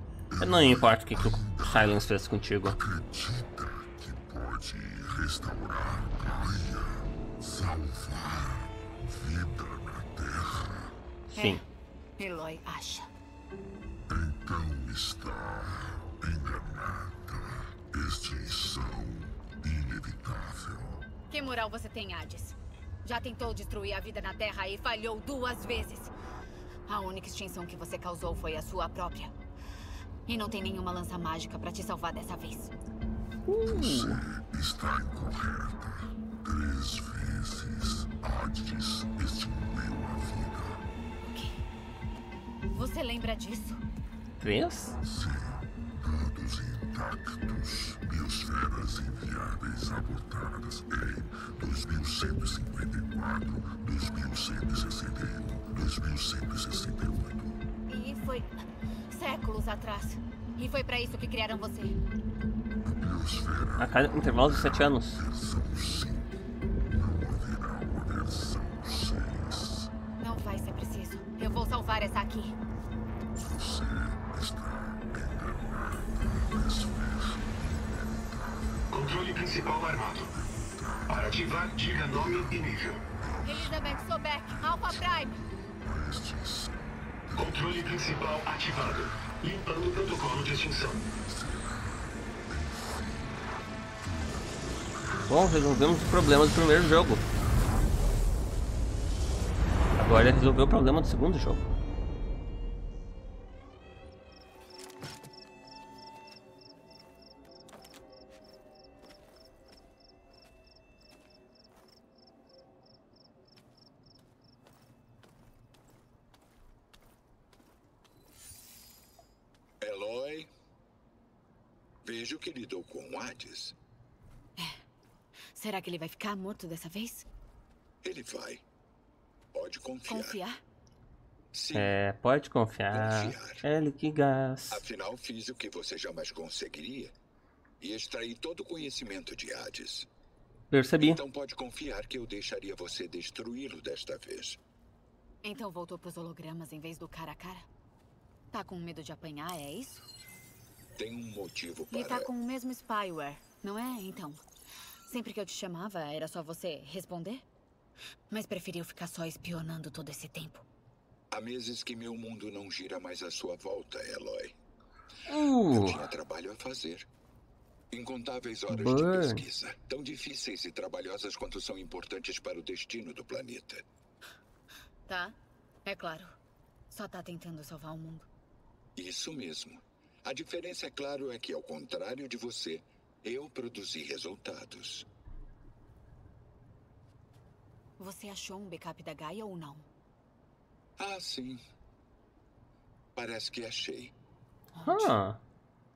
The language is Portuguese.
Eu não importa o que, que o Silence fez contigo. Acredita que pode restaurar Gaia, salvar vida na Terra. Sim. É, Eloy acha. Então está enganada. Extinção inevitável. Que moral você tem, Hades? Já tentou destruir a vida na Terra e falhou duas vezes. A única extinção que você causou foi a sua própria. E não tem nenhuma lança mágica pra te salvar dessa vez. Você está incorreta. Três vezes Hades extinguiu a vida. O quê? Você lembra disso? Três? Sim, dados intactos. Biosferas inviáveis abortadas em 2154, 2161, 2168. E foi séculos atrás. E foi pra isso que criaram você. A biosfera A cada intervalo de sete anos. versão 5. Não haverá uma versão 6. Não vai ser preciso. Eu vou salvar essa aqui. Você está enganada. Desver Controle principal armado. Para ativar, diga nome e nível. Elizabeth Sobek, Alpha Prime. Controle principal ativado. Limpando o protocolo de extinção. Bom, resolvemos o problema do primeiro jogo. Agora é resolver o problema do segundo jogo. O Hades. Será que ele vai ficar morto dessa vez? Ele vai. Pode confiar. Confiar? Sim, É, pode confiar. Ele que gás. afinal fiz o que você jamais conseguiria. E extraí todo o conhecimento de Hades. Percebi. Então pode confiar que eu deixaria você destruí-lo desta vez. Então voltou pros hologramas em vez do cara a cara? Tá com medo de apanhar, é isso? Tem um motivo E para... tá com o mesmo spyware, não é? Então. Sempre que eu te chamava, era só você responder? Mas preferiu ficar só espionando todo esse tempo. Há meses que meu mundo não gira mais à sua volta, Eloy. Eu Uh, tinha trabalho a fazer. Incontáveis horas de pesquisa, tão difíceis e trabalhosas quanto são importantes para o destino do planeta. Tá? É claro. Só tá tentando salvar o mundo. Isso mesmo. A diferença, é claro, é que, ao contrário de você, eu produzi resultados. Você achou um backup da Gaia ou não? Ah, sim. Parece que achei. ah,